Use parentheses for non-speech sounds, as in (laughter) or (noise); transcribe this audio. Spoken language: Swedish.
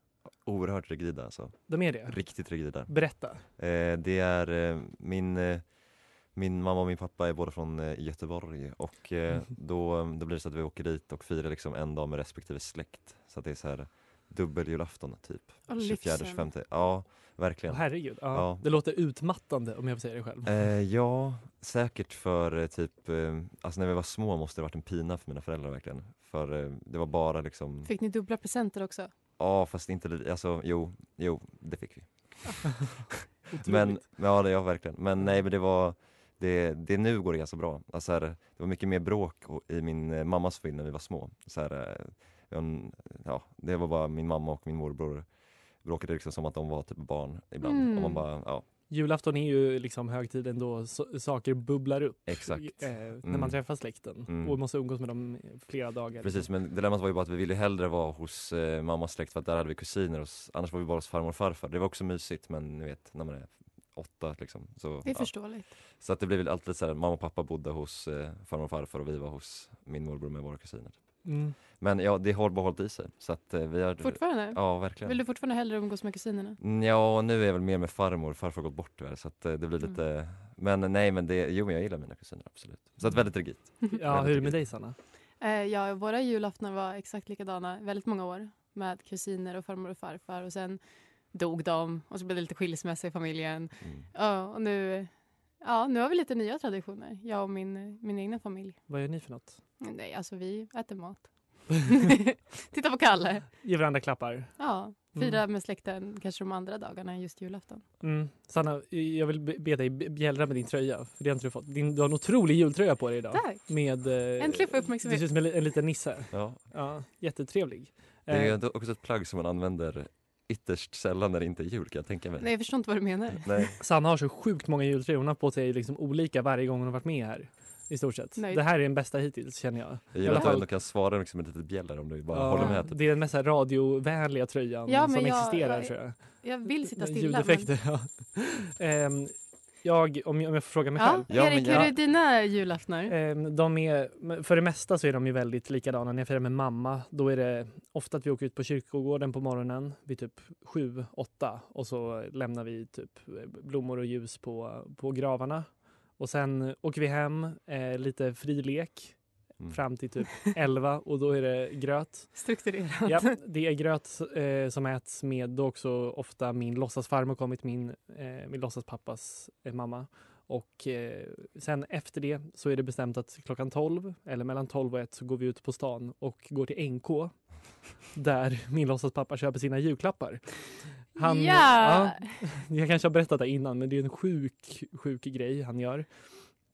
Oerhört rigida alltså. De är det? Riktigt rigida. Berätta. Eh, det är eh, min, eh, min mamma och min pappa är båda från eh, Göteborg och eh, då, då blir det så att vi åker dit och firar liksom en dag med respektive släkt. Så att det är så här dubbeljulafton typ. Och 24-25. Ja, verkligen. Herregud. Ja. Ja. Det låter utmattande om jag får säga det själv. Eh, ja, säkert för eh, typ, eh, alltså när vi var små måste det varit en pina för mina föräldrar verkligen. För eh, det var bara liksom, Fick ni dubbla presenter också? ja fast inte, li- alltså jo, jo det fick vi. Otroligt. Men, ja det ja, verkligen. Men nej men det var, det, det nu går det ganska bra. Alltså här, det var mycket mer bråk och- i min eh, mammas familj när vi var små. Så här, eh, hon, ja, det var bara min mamma och min morbror bråkade liksom som att de var typ barn ibland. Och Mm. man bara, ja Julafton är ju liksom högtiden då so- saker bubblar upp. exakt. eh, när man Mm. träffar släkten Mm. och måste umgås med dem i flera dagar. Precis men dilemmat var ju bara att vi ville ju hellre vara hos eh, mammas släkt för att där hade vi kusiner och s- annars var vi bara hos farmor och farfar. Det var också mysigt men ni vet när man är åtta liksom. Så, Det är ja. förståeligt. så att det blev väl alltid så här, mamma och pappa bodde hos eh, farmor och farfar och vi var hos min morbror med våra kusiner. Mm. Men ja, det har bara hållit i sig. Så att eh, vi har... Fortfarande? Ja, verkligen. Vill du fortfarande hellre umgås med kusinerna? Mm, Ja, nu är jag väl mer med farmor. Farfar har gått bort tyvärr, så att eh, det blir Mm. lite... Men nej, men det... Jo, men jag gillar mina kusiner, absolut. Så Mm. att väldigt rigitt. Ja, hur är det med dig Sanna? Eh, ja, våra julaftnar var exakt likadana väldigt många år med kusiner och farmor och farfar och sen dog de och så blev det lite skilsmässa i familjen. Mm. Ja, och nu, ja, nu har vi lite nya traditioner, jag och min, min egna familj. Vad gör ni för något? Nej, alltså vi äter mat. (laughs) Titta på Kalle. Ge varandra klappar. Ja, fira med släkten kanske de andra dagarna än just julafton. Mm. Sanna, jag vill be be dig bjällra med din tröja. För det har inte du fått. Din, du har en otrolig jultröja på dig idag. Tack! Med, eh, Äntligen får jag Du uppmärksamhet. ser ut som en, li- en liten nisse. Ja, Ja, jättetrevlig. det är ju Eh, ändå också ett plagg som man använder ytterst sällan när det inte är jul, kan jag tänka mig. Nej, jag förstår inte vad du menar. Nej. Sanna har så sjukt många jultröjor. Hon har på sig liksom olika varje gång hon har varit med här. I stort sett. Nöjd. Det här är den bästa hittills känner jag. Jag gillar att du Ja. ändå kan svara liksom med ett litet bjäller om du bara Ja, håller med. Typ. Det är den mest här radiovänliga tröjan Ja, men som jag- existerar jag- tror jag. Jag vill sitta Med stilla. Men... Ljudeffekter, (laughs) ja. Ehm, jag, om jag, om jag får fråga mig Ja, själv. Ja, men Erik, hur jag- är dina julaftnar? Ehm, de är, men för det mesta så är de ju väldigt likadana. När jag firar med mamma, då är det ofta att vi åker ut på kyrkogården på morgonen vid typ sju, åtta och så lämnar vi typ blommor och ljus på, på gravarna. Och sen åker vi hem, eh, lite frilek Mm. fram till typ elva och då är det gröt. Strukturerat. Ja, det är gröt eh, som äts med då också ofta min låtsasfarmor kommit, min, eh, min låtsaspappas eh, mamma. Och eh, sen efter det så är det bestämt att klockan 12 eller mellan 12 och 1 så går vi ut på stan och går till NK där min låtsaspappa köper sina julklappar. Han- ja. Jag kanske har berättat det innan men det är en sjuk, sjuk grej han gör.